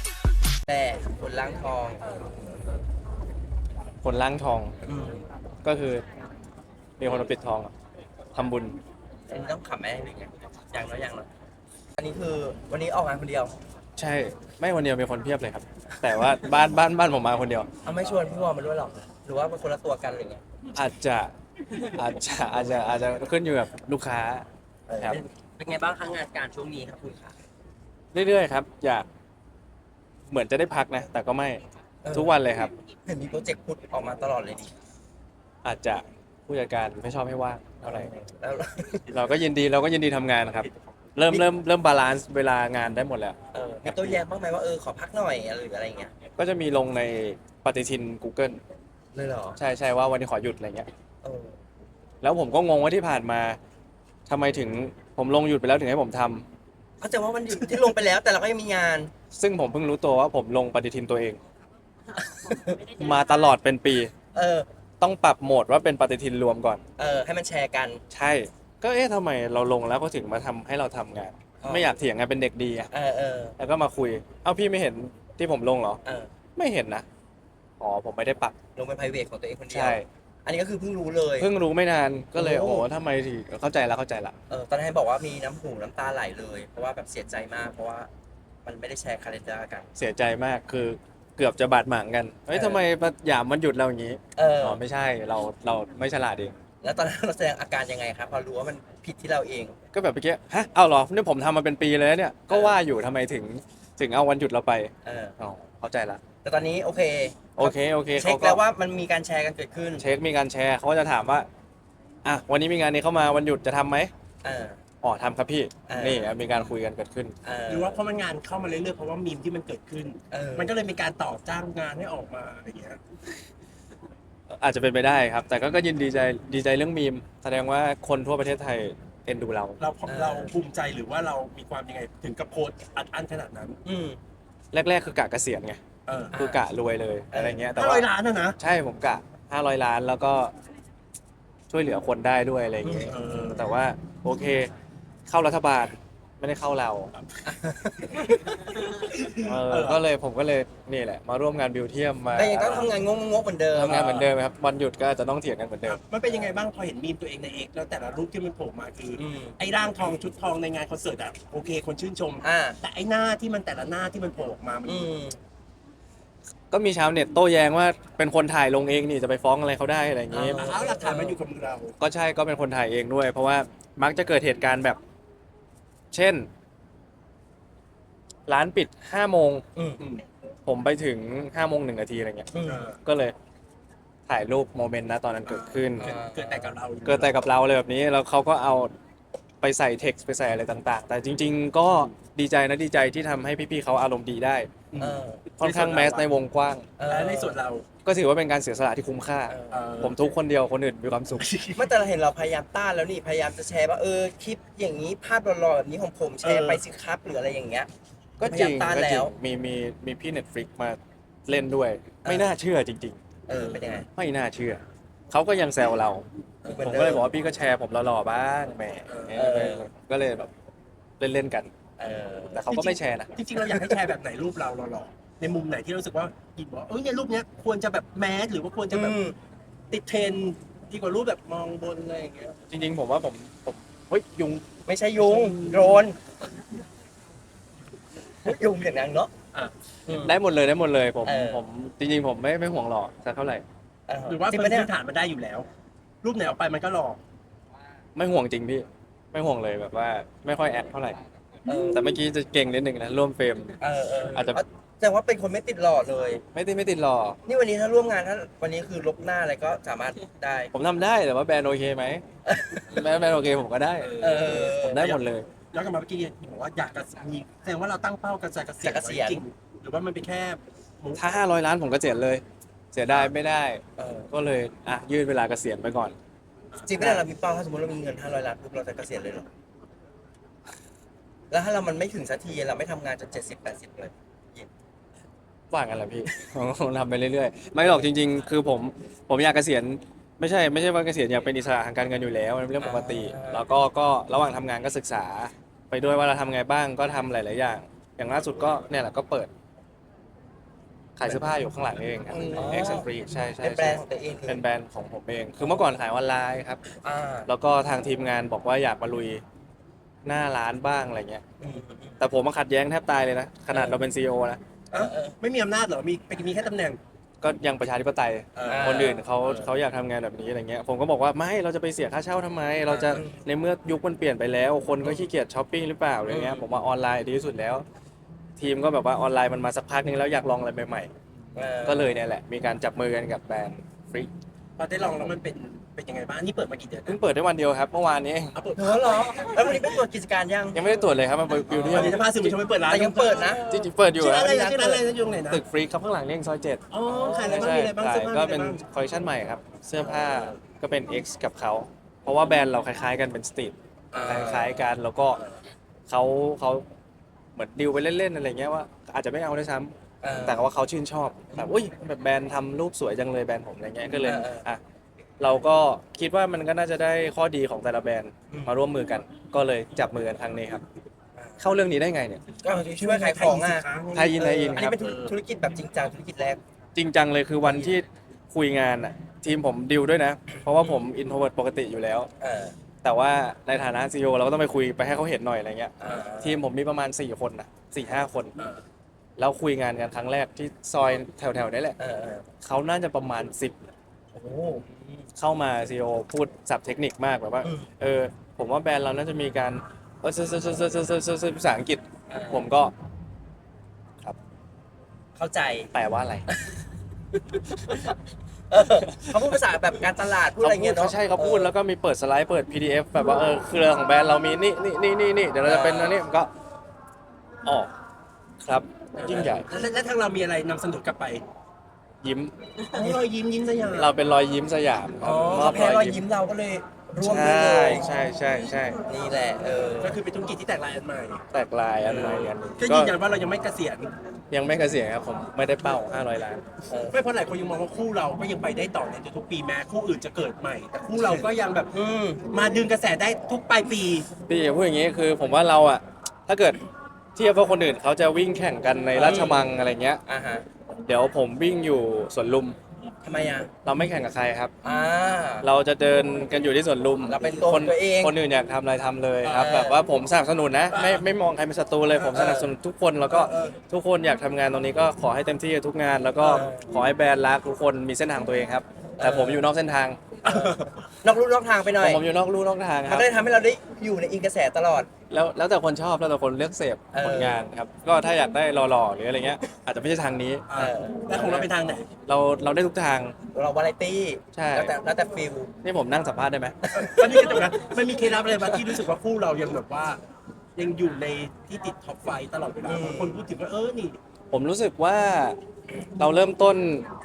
แต่คนล้างทองคนล้างทองอืมก็คือ มีคนมาปิดทองอะทำบุญอันนี้ต้องขับไหมหรือไงยังน้อยยังน้อยอันนี้คือวันนี้ออกงานคนเดียว ใช่ไม่คนเดียวมีคนเพียบเลยครับ แต่ว่าบ้านบ้านบ้านผมมาคนเดียว เอาไม่ชวนพี่วอมาด้วยหรอหรือว่าเป็นคนละตัวกันอะไรเงี้ยอาจจะอาจจะอาจจะอาจจะขึ้นอยู่กับลูกค้าครับเป็นไงบ้างคะงานการช่วงนี้ครับคุณค่ะ เรื่อยๆครับ อยากเหมือนจะได้พักนะ แต่ก็ไม่เออทุกวันเลยครับ เห็นมีโปรเจกต์พุดออกมาตลอดเลยดิอาจจะผู้จัดการไม่ชอบให้ว่างเท่าไหร่แล้ว เราก็ยินดีเราก็ยินดีทำงานครับ เริ่มเริ่มเริ่มบาลานซ์เวลางานได้หมดแล้ว เออมีตัวแยกบ้างไหมว่าเออขอพักหน่อยหรืออะไรเงี้ยก็จะมีลงในปฏิทิน Google เลยเหรอใช่ใช่ว่าวันนี้ขอหยุดอะไรเงี้ย เออแล้วผมก็งงว่าที่ผ่านมาทำไมถึงผมลงหยุดไปแล้วถึงให้ผมทำ เข้าใจว่ามันอยู่ที่ลงไปแล้วแต่เราก็ยังมีงาน ซึ่งผมเพิ่งรู้ตัวว่าผมลงปฏิทินตัวเอง มาตลอดเป็นปี เออ ต้องปรับโหมดว่าเป็นปฏิทินรวมก่อน เออ ให้มันแชร์กัน ใช่ ก็เอ๊ะทำไมเราลงแล้วก็ถึงมาทำให้เราทำงาน อ๋อ ไม่อยากเถียงไงเป็นเด็กดีอะเออเออแล้วก็มาคุย เอ้าพี่ไม่เห็นที่ผมลงเหรอ เออไม่เห็นนะ อ๋อผมไม่ได้ปรับลงเป็น private ของตัวเองคนเดียว ใช่ อันนี้ก็คือเพิ่งรู้เลย เพิ่งรู้ไม่นานก็เลยโอ้ โอ้โหทำไมถึงเข้าใจแล้วเข้าใจละเออตอนนั้นบอกว่ามีน้ำหูน้ำตาไหลเลย เพราะว่าแบบเสียใจมากเพราะว่ามันไม่ได้แชร์คาล endar กัน เสียใจมากคือเกือบจะบาดหมางกันเฮ้ยเออ ทำไมหยามมันหยุดเราอย่างนี้เอออ๋อไม่ใช่เราเราไม่ฉลาดเองแล้วตอนนั้นเราแสดงอาการยังไงครับพอรู้ว่ามันผิดที่เราเองก็แบบเมื่อกี้ฮะเอาเหรอนี่ผมทำมาเป็นปีเลยนะเนี่ยก็ว่าอยู่ทำไมถึงถึงเอาวันหยุดเราไปเอออ๋อเข้าใจละ แต่ตอนนี้โอเคโอเคโอเคเช็คเขาก็แล้วว่ามันมีการแชร์กันเกิดขึ้น เช็คมีการแชร์เขาก็จะถามว่าอะวันนี้มีงานนี้เข้ามาวันหยุดจะทำไหมเออ อ๋อทำครับพี่เออ นี่มีการคุยกันเกิดขึ้น เออหรือว่าเพราะมันงานเข้ามาเรื่อยๆเพราะว่ามีมที่มันเกิดขึ้น เออมันก็เลยมีการต่อจ้างงานให้ออกมาอะไรอย่างเงี้ยอาจจะเป็นไปได้ครับ แต่ก็ก็ยินดีใจดีใจเรื่องมีม แสดงว่าคนทั่วประเทศไทยเอ็นดูเรา เราเราภูมิใจหรือว่าเรามีความยังไงถึงกับโพสต์อัดอั้นขนาดนั้น อืมแรก ๆ คือกะเกษียณไง เออคือกะรวยเลยอะไรเงี้ยแต่ห้าร้ว่าอยล้านนะนะใช่ผมกะ 500 ล้านแล้วก็ช่วยเหลือคนได้ด้วยอะไรอย่างเงี้ยเออ แต่ว่าโอเค เข้ารัฐบาลไม่ได้เข้าเราเออก็เลยผมก็เลยนี่แหละ มาร่วมงานบิวเทียมมาแต่ยังต้องทำงานงงๆเหมือนเดิมทำงานเหมือนเดิมครับวันหยุดก็จะต้องเถียงกันเหมือนเดิม มันเป็นยังไงบ้างพอเห็นมีมตัวเองในเอกแล้วแต่ละรูปที่มันโผล่มาคือออืมไอ้ร่างทองชุดทองในงานคอนเสิร์ตอะโอเค คนชื่นชม อ่าแต่ไอ้หน้าที่มันแต่ละหน้าที่มันโผล่ออกมามันอืม ก็มีชาวเน็ตโต้แย้งว่าเป็นคนถ่ายลงเองนี่จะไปฟ้องอะไรเขาได้อะไรอย่างงี้ อ่า เอาหลักฐานมันอยู่กับมือเรา ก็ใช่ก็เป็นคนถ่ายเองด้วย เพราะว่ามักจะเกิดเหตุการณ์แบบ เช่น ร้านปิดห้าโมงอืมอืมผมไปถึงห้าโมงหนึ่งนาทีอะไรเงี้ย อืมเออก็เลย ถ่ายรูปโมเมนต์นะตอนนั้นเกิดขึ้นอ่าเกิดแต่กับเราเกิดแต่กับเราเลยแบบนี้ แล้วเขาก็เอาไปใส่เท็กซ์ไปใส่อะไรต่าง ๆ แต่จริง ๆ ก็ดีใจนะดีใจที่ทำให้พี่ๆเขาอารมณ์ดีได้อืม เออ ค่อนข้างแมสในวงกว้าง เออและในส่วนเราก็ถือว่าเป็นการเสียสละที่คุ้มค่า เออเออผมทุกคนเดียวคนอื่นมีความสุขไม่แต่เราเห็นเราพยายามต้านแล้วนี่พยายามจะแชร์ว่าเออคลิปอย่างนี้ภาพหล่อๆแบบนี้ของผมแชร์ไปสิครับหรืออะไรอย่างเงี้ย ก็จริงพยายามต้านก็จริแล้งว มีมีมีพี่ Netflix มาเล่นด้วย ไม่น่าเชื่อจริง เออเป็นยังไง ๆ ไม่น่าเชื่อ เขาก็ยังแซวเราหมือนผมดิก็เลยบอกว่าพี่ก็แชร์ผมหล่อๆบ้างแหมเออ ก็เลยแบบเล่นๆกัน เออแต่เขาก็ไม่แชร์นะ จริงๆเราอยากให้แชร์แบบไหนรูปเราหล่อๆในมุมไหนที่เรารู้สึกว่าหยิบบอกว่าเอ้ยเนี่ยรูปเนี้ยควรจะแบบแมสหรือว่าควรจะแบบอืม ติดเทรนด์ดีกว่ารูปแบบมองบนอะไรอย่างเงี้ย จริงๆ ผมว่าผมผมเฮ้ยยุงไม่ใช่ยุงโดรนยุงอย่างนั้นเนาะอะอืมได้หมดเลยได้หมดเลยผมเออ ผมจริงๆ ผมไม่ไม่ห่วงหล่อสักเท่าไหร่เออหรือว่าจริงพื้ปะเนี่ยนฐานมันได้อยู่แล้ว รูปไหนออกไปมันก็หล่อไม่ห่วงจริงพี่ ไม่ห่วงเลยแบบว่า ไม่ค่อยแอคเท่าไหร่ เออแต่เมื่อกี้จะเก่งนิดนึงนะร่วมเฟรม เออเอออาจจะ แสดงว่าเป็นคนไม่ติดหล่อเลย ไม่ติดไม่ติดหล่อนี่วันนี้ถ้าร่วมงานถ้าวันนี้คือลบหน้าอะไรก็สามารถได้ ผมทำได้แต่ว่าแบรนด์โอเคไหมแบรนด์แบรนด์โอเคผมก็ได้ เออ ผมได้หมดเลย ย้อนกลับมาเมื่อกี้บอกว่าอยากจะมีแสดงว่าเราตั้งเป้ากระจายเกษียณจะเกษียณ จริงหรือว่ามันเป็นแค่มุกถ้า 500 ล้านผมก็เสียณเลย เสียได้ไม่ได้ เออก็เลยอะยืดเวลาเกษียณไปก่อน จริงไม่ได้เรามีเป้าถ้าสมมติเรามีเงิน 500 ล้านปุ๊บเราจะเกษียณเลยเหรอ แล้วถ้าเรามันไม่ถึงสักทีเราไม่ทำงานจน70 80เลยว่างันแหละพี่ ผมทำไปเรื่อยๆ ไม่หรอกจริง ๆ คือผมผมอยากเกษียณไม่ใช่ไม่ใช่ว่าเกษียณอยากเป็นอิสระทางการเงินอยู่แล้วมันเป็นเรื่องปกติอ่าแล้วก็ก็ระหว่างทำงานก็ศึกษา ไปด้วยว่าเราทำไงบ้างก็ทำหลายๆอย่าง อย่างล่าสุดก็เนี่ยแหละก็เปิด ขายเสื้อผ้าอยู่ข้างหลังนี่เองครับอ๋อเอ็กซ์ฟรีใช่ใช่เป็นแบรใช่นด์ของตัวเองเป็นแบรนด์ของผมเอง คือเมื่อก่อนขายออนไลน์ครับ อ่าแล้วก็ทางทีมงานบอกว่าอยากมาลุย หน้าร้านบ้างอะไรเงี้ยอืมแต่ผมมาขัดแย้งแทบตายเลยนะ ขนาดเราเป็นซีอนะ เออเออไม่มีอำนาจเหรอ มีเป็นมีแค่ตำแหน่ง ก็ยังประชาธิปไตย เออคนอื่นเขาเออเขาอยากทำงานแบบนี้อะไรเงี้ย ผมก็บอกว่าไม่เราจะไปเสียค่าเช่าทำไม เราจะอืมในเมื่อยุคมันเปลี่ยนไปแล้ว คนก็ขี้เกียจช้อปปิ้งหรือเปล่าอะไรเงี้ยอืมผมว่าออนไลน์ดีที่สุดแล้ว ทีมก็แบบว่าออนไลน์มันมาสักพักนึงแล้วอยากลองอะไรใหม่ออๆก็เลยเนี่ยแหละมีการจับมือกันกับแบรนด์ฟรี พอได้ลองแล้วมันเป็นเป็นยังไงบ้างอันนี่เปิดมากี่เดือนเพิ่งเปิดได้วันเดียวครับเมื่อวานนี้เองเอาเปิดเหรอเหรอแล้ววันนี้เป็นตรวจกิจการยังยังไม่ได้ตรวจเลยครับมันอยู่ที่วันนี้จะพาสื่อมวลชนไปเปิดร้านแต่ยังเปิดนะ จริงๆเปิดอยู่ชื่อคอะไรรับนะชื่อร้านอะไรนะอยู่ตรงไหนนะตึกฟรีครับข้างหลังนี่เองซอยเจ็ดอ๋อขายอะไรบ้างมีอะไรบ้างใช่เสื้อผ้าก็มีอะไรเป็นบ้างคอลเลคชันใหม่ครับ เสื้อผ้าก็เป็น X กับเขาเพราะว่าแบรนด์เราคล้ายๆกันเป็นสตรีทอ่าคล้ายๆกันแล้วก็เขาเขาเหมือนดิวไปเล่นๆอะไรเงี้ยว่าอาจจะไม่เอาด้วยซ้ำ เออแต่ว่าเขาชื่นชอบแบบอุ้ยแบบแบรนด์ทำรูปสวยจังเลยแบรนด์ผมอะไรเงี้ยก็เลยเออเอออ่ อะเราก็คิดว่ามันก็น่าจะได้ข้อดีของแต่ละแบรนด์อืมมาร่วมมือกัน ก็เลยจับมือกันครั้งนี้ครับ เข้าเรื่องนี้ได้ไงเนี่ยก็ช่วยขายของอะไทยอินไทยอินอันครันี้บเป็นธุรกิจแบบจริงจังธุรกิจแรก จริงจังเลยคือวันที่คุยงานอะ ทีมผมดิวด้วยนะ เพราะว่าผมอินโทรเวิร์ดปกติอยู่แล้ว เออแต่ว่าในฐานะซีอเราก็ต้องไปคุยไปให้เขาเห็นหน่อยอะไรเงี้ยอ่าทีมผมมีประมาณ 4 คนนะสี่ห้าคน เออ แล้วคุยงานกันครั้งแรกที่ซอยแถวๆนี้แหละ เออเออเขาน่าจะประมาณ โอ้โห 10 เข้ามาซีอพูดสับเทคนิคมากแบบว่า อืม เออ ผมว่าแบรนด์เราน่าจะมีการเออเซอร์เซอร์เซอร์เซอร์เซอร์เซอร์เซอร์ภาษาอังกฤษอ่าผมก็เข้าใจแปลว่าอะไรเออเขาพูดภาษาแบบการตลาดพูดอะไรเงี้ยเขาเนาะ ใช่เขาพูดแล้วก็มีเปิดสไลด์เปิด PDF แบบว่าเออเครือของแบรนด์เรามีนี่นี่นี่นี่นี่เดี๋ยวเราจะเป็นอันนี้มันก็อ๋อ ครับ ยิ่งใหญ่แล้วแล้วทางเรามีอะไรนำเสนอกลับไปยิ้มโอ้ยยิ้มยิ้มสยามเราเป็นรอยยิ้มสยามคอ๋รัอบเขาแพ้รอยยิ้มเราก็เลยร่วมด้วใช่ยเลยใช่ใช่ใช่นี่แหละเออก็คือเป็นธุรกิจที่แตกลายอันใหม่แตกลายอันใหม่อันก็ก็ยืนยันว่าเรายังไม่เกษียณยังไม่เกษียณครับผมไม่ได้เป้า 500 ล้านเออไม่เพราะหลายคนยังมองว่าคู่เราก็ยังไปได้ต่อในทุกๆปีแม้คู่อื่นจะเกิดใหม่ แต่คู่เราก็ยังแบบอืมมาดึงกระแสได้ทุกปลายปี พี่อย่าพูดอย่างนี้คือผมว่าเราอะถ้าเกิด เทียบว่าคนอื่นเขาจะวิ่งแข่งกันในราชมังอะไรเงี้ย อ่าฮะเดี๋ยวผมวิ่งอยู่สวนลุม ทำไมอะเราไม่แข่งกับใครครับ อ่า เราจะเดินกันอยู่ที่สวนลุมเราเป็นตัวคนตัวเองคนอื่นอยากทำอะไรทำเลยครับ เออแบบว่าผมสนับสนุนนะไม่ไม่มองใครเป็นศัตรูเลย ผมสนับสนุนทุกคนแล้วก็เออทุกคนอยากทำงานตรงนี้ก็ขอให้เต็มที่กับทุกงาน แล้วก็เออ ขอให้แบรนด์รักทุกคนมีเส้นทางตัวเองครับ แต่เออผมอยู่นอกเส้นทางนอกลู่นอกทางไปหน่อย ผมอยู่นอกลู่นอกทางคมัรันบก็เลยทำให้เราได้อยู่ในอินกระแสตลอด แล้วแล้วแต่คนชอบแล้วแต่คนเลือกเสพเออผลงานครับ ก็ถ้าอยากได้หล่อๆหรืออะไรเงี้ย อาจจะไม่ใช่ทางนี้ เออแล้วของเราเป็นทางไหน เราเราได้ทุกทาง เราวาไรตี้ใช่ แล้วแต่แล้วแต่ฟิลนี่ผมนั่งสัมภาษณ์ได้ไหมตอนนี้ก็จบนะมันมีเคล็ดลับอะไรบ้างที่รู้สึกว่าคู่เรายังแบบว่า ยังอยู่ในที่ติดท็อปไฟว์ตลอดเวลาคนพูดถึงว่าเออนี่ผมรู้สึกว่าเราเริ่มต้น